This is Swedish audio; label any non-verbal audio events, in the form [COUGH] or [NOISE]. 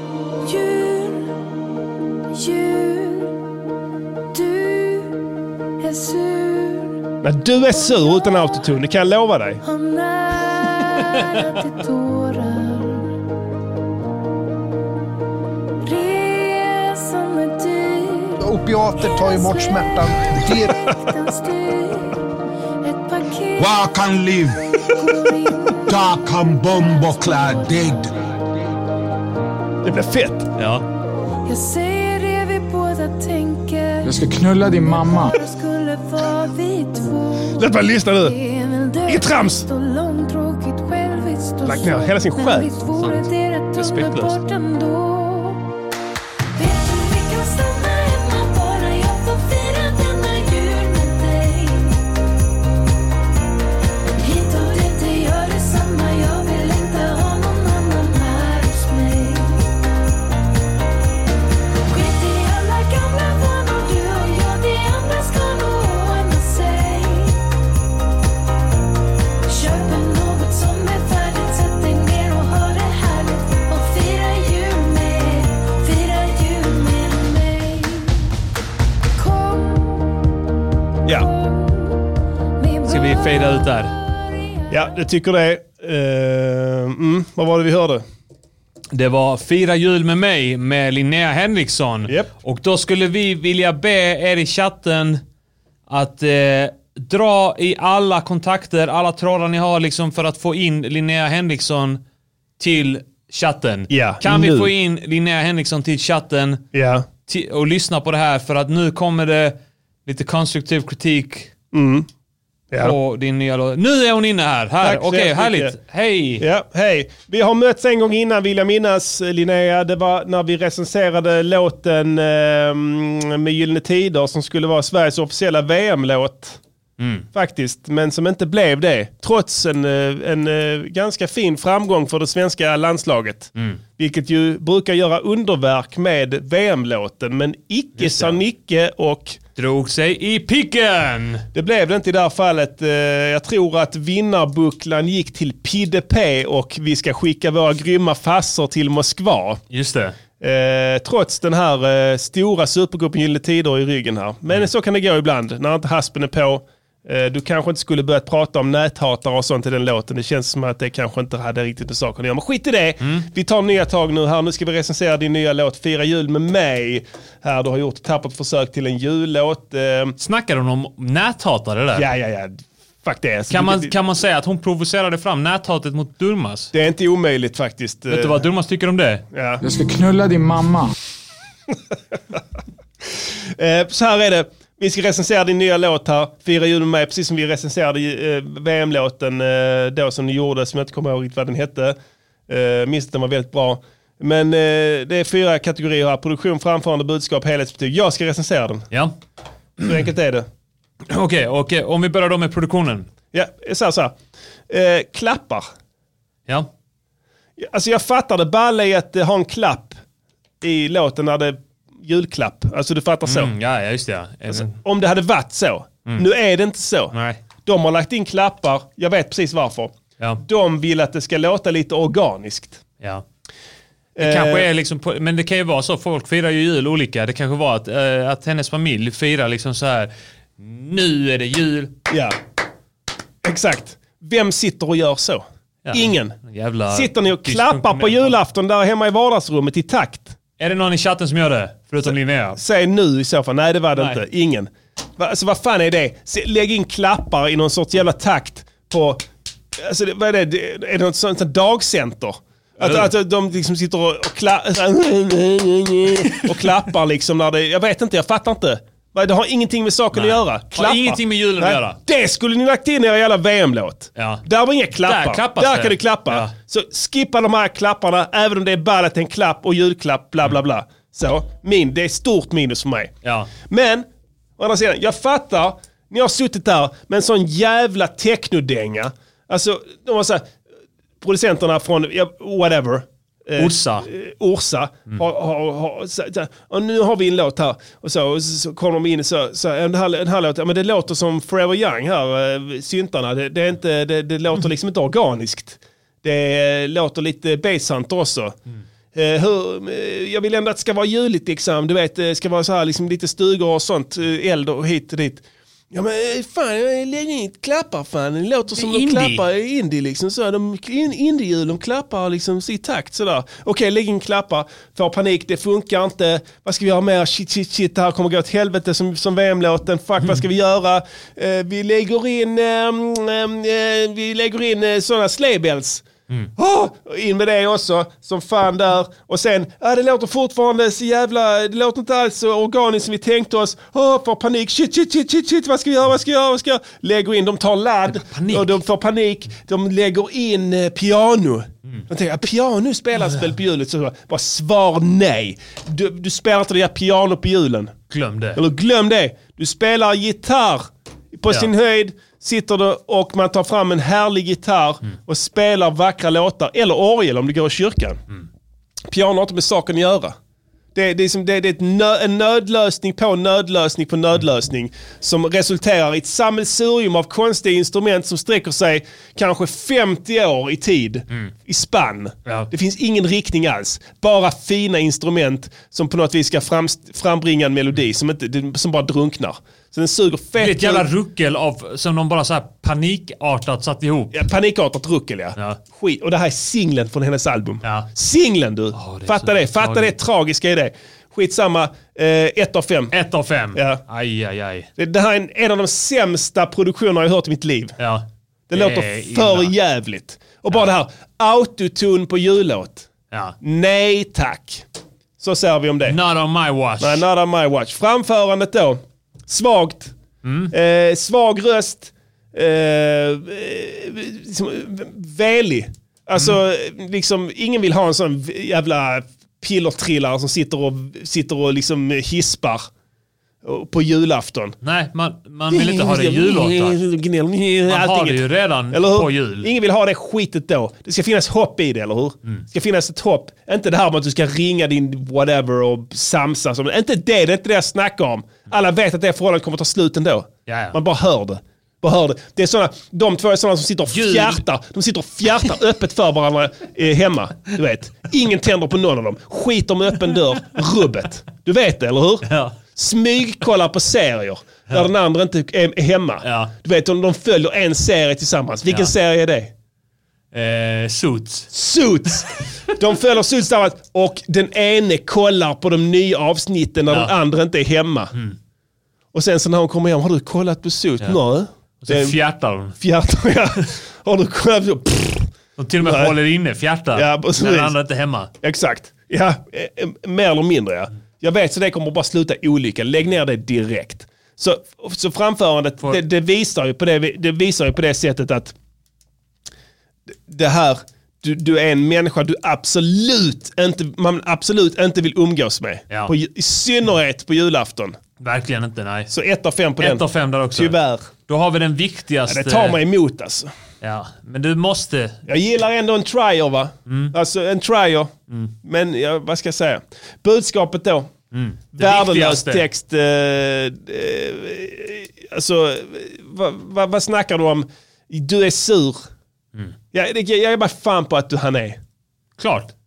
Jul, jul, du är sur Men du är sur utan autotune, det kan jag lova dig. och nära till tårar Resan är dyr Opiater tar ju bort smärtan direkt. Ett paket Walk and live. Dark and bombo clad dead. Det blir fett. Ja. Jag säger det vi båda tänker Jag ska knulla din mamma. Det skulle vara vi två Låt mig lyssna nu. Det är väl död. Inget trams. Så långtråkigt själviskt och Lagt ner så. hela sin Men själ. visst vore det rätt Respektlöst. underbart ändå. Vet du, vi kan stanna hemma bara jag får fira denna jul med dig. Hit och dit, det gör detsamma. Jag vill inte ha någon annan här hos mig. Skit i alla gamla vanor, du och jag, det andra ska nog ordna sig. Köp något som är färdigt, sätt dig ner och ha det härligt och fira jul med, fira jul med mig. Kom Ja, med Ska vi fejda ut där? ja jag tycker det. Eh, mm, vad var det vi hörde? Det var Fira jul med mig med Linnea Henriksson. Japp. Och då skulle vi vilja be er i chatten att eh, dra i alla kontakter, alla trådar ni har liksom för att få in Linnea Henriksson till chatten. Ja, kan vi nu. få in Linnea Henriksson till chatten Ja. ti- och lyssna på det här för att nu kommer det lite konstruktiv kritik Mm. Ja. på din nya låt. Nu är hon inne här! här. Tack så Okej, jättemycket. härligt. Hej! Ja, hej. Vi har mötts en gång innan vill jag minnas Linnea. Det var när vi recenserade låten eh, med Gyllene Tider som skulle vara Sveriges officiella VM-låt. Faktiskt, men som inte blev det. Trots en, eh, en eh, ganska fin framgång för det svenska landslaget. Vilket ju brukar göra underverk med VM-låten. Men icke sa Nicke och Drog sig i picken! det blev det inte i det här fallet. Eh, Jag tror att vinnarbucklan gick till Pidde P och vi ska skicka våra grymma fassor till Moskva. Just det. Eh, trots den här eh, stora supercupen Gyllene Tider i ryggen här. Men så kan det gå ibland när inte haspen är på. Eh, du kanske inte skulle börjat prata om näthatare och sånt i den låten. Det känns som att det kanske inte hade riktigt med saken att göra. Men skit i det. Vi tar nya tag nu här. Nu ska vi recensera din nya låt Fira Jul med mig. Här, du har gjort ett tappert försök till en jullåt. Eh, Snackar hon om näthatare där? ja, ja, ja. Fuck det. Alltså, Kan du- man, kan man säga att hon provocerade fram näthatet mot Durmas? Det är inte omöjligt faktiskt. Vet du vad Durmas tycker om det? Ja. Jag ska knulla din mamma. Eh, Så här är det. Vi ska recensera din nya låt här, Fira jul med mig, precis som vi recenserade eh, VM-låten eh, då som ni gjorde, som jag inte kommer ihåg riktigt vad den hette. Eh, Minns att den var väldigt bra. Men eh, det är fyra kategorier här, produktion, framförande, budskap, helhetsbetyg. Jag ska recensera den. Ja. Mm. Hur enkelt är det? Okej, och eh, om vi börjar då med produktionen. Ja, så här, så här. Eh, Klappar. Ja. Alltså jag fattar det balla i att eh, ha en klapp i låten när det är julklapp. Alltså du fattar så. Mm, ja, ja, just det. ja. Även- Om det hade varit så. Nu är det inte så. Mm. Nej. De har lagt in klappar, jag vet precis varför. Ja. De vill att det ska låta lite organiskt. ja. Det kanske är liksom, på, men det kan ju vara så, folk firar ju jul olika. Det kanske var att, eh, att hennes familj firar liksom så här. Nu är det jul. Ja. Exakt. Vem sitter och gör så? Ja. Ingen. Jävla Sitter ni och klappar på dysfunktionell- julafton där hemma i vardagsrummet i takt? Är det någon i chatten som gör det? Förutom Linnea? Säg nu i så fall. Nej, det var det Nej. inte. Ingen. Va, alltså vad fan är det? Se- Lägg in klappar i någon sorts jävla takt på... Alltså det, vad är det? det? Är det något sånt sånt dagcenter? Att, Mm. att de liksom sitter [LAUGHS] och, och, kla och klappar liksom när det... Jag vet inte, jag fattar inte. Va, Det har ingenting med saken att göra. Klappar. ingenting med julen att Nej, göra. Det skulle ni lagt in i er jävla VM-låt. Där var inga klappar. Där klappas det. kan du klappa. Så skippa de här klapparna, även om det är ball att det är en klapp och julklapp, bla bla bla. Så, min, det är stort minus för mig. Ja. Men, å andra sidan, jag fattar. Ni har suttit där med en sån jävla technodänga. Alltså, de var så här, producenterna från, ja, whatever. eh, Orsa. eh, Orsa. Har, har, har, så, så, och nu har vi en låt här. Och så, och så, så kommer de in så, så en här, en här låt, ja, men det låter som Forever Young här, eh, syntarna. Det, det, är inte, det, det låter liksom inte organiskt. Det eh, låter lite basshunter också. Eh, hur, eh, jag vill ändå att det ska vara juligt liksom. Du vet, det ska vara så här liksom lite stugor och sånt. eh, Eld och hit och dit. Ja men eh, fan, eh, lägg in klappar fan. Det låter som de Indie. klappar i indie liksom. Så de, in, indiehjul, de klappar liksom i takt sådär. Okej, lägg in klappar. Får panik, det funkar inte. Vad ska vi göra mer? Shit, shit, shit, det här kommer gå åt helvete som, som VM-låten. Fuck, vad ska vi göra? Eh, vi lägger in, ehm, ehm, eh, vi lägger in eh, sådana slaybells. Ah, in med det också, som fan där. Och sen, ah, det låter fortfarande så jävla, det låter inte alls så organiskt som vi tänkte oss. Ah, får panik, shit, shit, shit, shit, shit, vad ska vi göra, vad ska vi göra, vad ska vi göra? Lägger in, de tar ladd och de får panik. De lägger in eh, piano. De tänker, ah, piano spelas väl på hjulet? Så bara svar nej. Du, du spelar inte det där piano på hjulen. Glöm det. Eller glöm det. Du spelar gitarr. På Ja. sin höjd sitter du och man tar fram en härlig gitarr och spelar vackra låtar. Eller orgel om du går i kyrkan. Piano har inte med saken att göra. Det, det är, som, det, det är ett nö, en nödlösning på nödlösning på nödlösning som resulterar i ett sammelsurium av konstiga instrument som sträcker sig kanske 50 år i tid, i spann. Det finns ingen riktning alls. Bara fina instrument som på något vis ska framst- frambringa en melodi som, inte, det- som bara drunknar. Så den suger fett. Det är ett ur- jävla ruckel av, som de bara så här panikartat satt ihop. Ja, panikartat ruckel ja. Skit. Och det här är singeln från hennes album. Singeln du! fatta det, fatta det tragiska i det. Skitsamma, eh, ett av fem. Ett av fem. Ja. Aj, aj, aj. Det, det här är en, en av de sämsta produktionerna jag hört i mitt liv. Ja. Det, Det är låter för illa. jävligt. Och bara det här, autotune på jullåt. Ja. Nej tack. Så säger vi om det. Not on my watch. Nej, not on my watch. Framförandet då. Svagt. Mm. Eh, svag röst. Eh, eh, liksom, v- välig. Alltså, Mm. liksom, ingen vill ha en sån v- jävla pillertrillare som sitter och, sitter och liksom hispar eh, på julafton. Nej, man, man vill inte ha det i jullåtar. Man har det ju redan Eller hur? på jul. Mm. Ingen vill ha det skitet då. Det ska finnas hopp i det, eller hur? Det ska finnas ett hopp. Inte det här med att du ska ringa din whatever och samsas. om det. Inte det, det är inte det jag snackar om. Alla vet att det förhållandet kommer ta slut ändå. Ja, ja. Man bara hör det. Bara hör det. det är såna, de två är sådana som sitter och Jul. fjärtar. De sitter och fjärtar [LAUGHS] öppet för varandra eh, hemma. Du vet. Ingen tänder på någon av dem. Skiter med öppen dörr. Rubbet. Du vet det, eller hur? Ja. Smygkollar på serier. Där den andra inte är är hemma. Du vet, om de följer en serie tillsammans. Vilken Ja. serie är det? Eh, suits. Suits! De följer Suits tillsammans och den ene kollar på de nya avsnitten när Ja. Mm. den andra inte är hemma. Och sen så när hon kommer hem, har du kollat på Suits? Nej. Och sen fjärtar de. Fjärtar, ja. Har du kollat på... Pff. De till och med Nej. håller inne, fjärtar. Ja, precis. när den andra inte är hemma. Exakt. Ja, eh, eh, mer eller mindre ja. Jag vet så det kommer bara sluta i olycka. Lägg ner det direkt. Så, så framförandet, det, det, visar ju på det, det visar ju på det sättet att det här, du, du är en människa du absolut inte, man absolut inte vill umgås med. Ja. På, ju- I synnerhet på julafton. Verkligen inte, nej. Så ett av fem på den. Ett av fem där också. Tyvärr. Då har vi den Ja, viktigaste. det tar mig emot alltså. Ja, men du måste. Jag gillar ändå en trier va? Mm. Alltså en trier. Men ja, vad ska jag säga? Budskapet då. Mm. Det Värdelös viktigaste. text. Eh, eh, alltså, eh, vad, vad, vad snackar du om? Du är sur. Jag, det, jag är bara fan på att du, han är. Mm. Klart.